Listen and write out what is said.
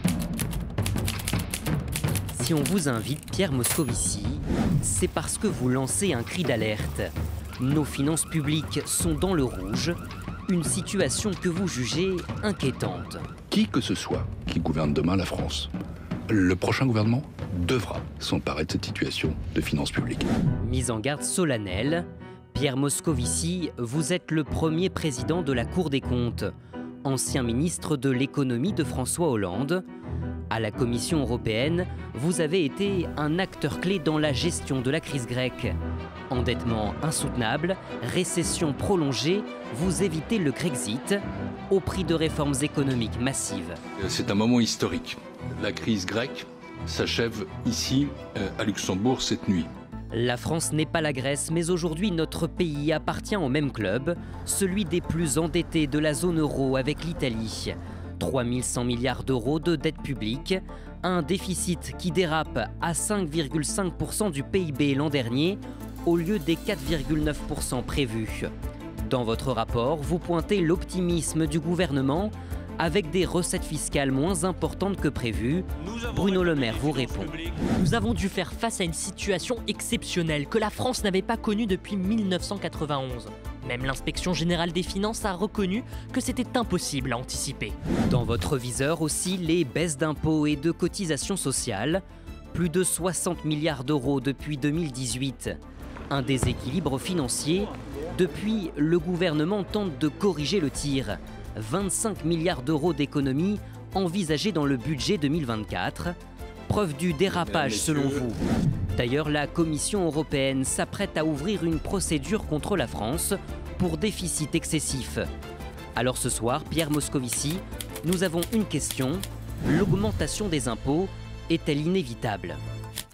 Si on vous invite Pierre Moscovici, c'est parce que vous lancez un cri d'alerte. Nos finances publiques sont dans le rouge, une situation que vous jugez inquiétante. Qui que ce soit qui gouverne demain la France, le prochain gouvernement devra s'emparer de cette situation de finances publiques. Mise en garde solennelle, Pierre Moscovici, vous êtes le premier président de la Cour des comptes, ancien ministre de l'économie de François Hollande. À la Commission européenne, vous avez été un acteur clé dans la gestion de la crise grecque. Endettement insoutenable, récession prolongée, vous évitez le Grexit au prix de réformes économiques massives. C'est un moment historique. La crise grecque s'achève ici, euh, à Luxembourg, cette nuit. La France n'est pas la Grèce, mais aujourd'hui notre pays appartient au même club, celui des plus endettés de la zone euro avec l'Italie. 3100 milliards d'euros de dette publique, un déficit qui dérape à 5,5% du PIB l'an dernier au lieu des 4,9% prévus. Dans votre rapport, vous pointez l'optimisme du gouvernement avec des recettes fiscales moins importantes que prévues. Bruno Le Maire vous répond. Nous avons dû faire face à une situation exceptionnelle que la France n'avait pas connue depuis 1991. Même l'inspection générale des finances a reconnu que c'était impossible à anticiper. Dans votre viseur aussi les baisses d'impôts et de cotisations sociales. Plus de 60 milliards d'euros depuis 2018. Un déséquilibre financier. Depuis, le gouvernement tente de corriger le tir. 25 milliards d'euros d'économies envisagées dans le budget 2024. Preuve du dérapage selon vous. D'ailleurs, la Commission européenne s'apprête à ouvrir une procédure contre la France pour déficit excessif. Alors ce soir, Pierre Moscovici, nous avons une question. L'augmentation des impôts est-elle inévitable?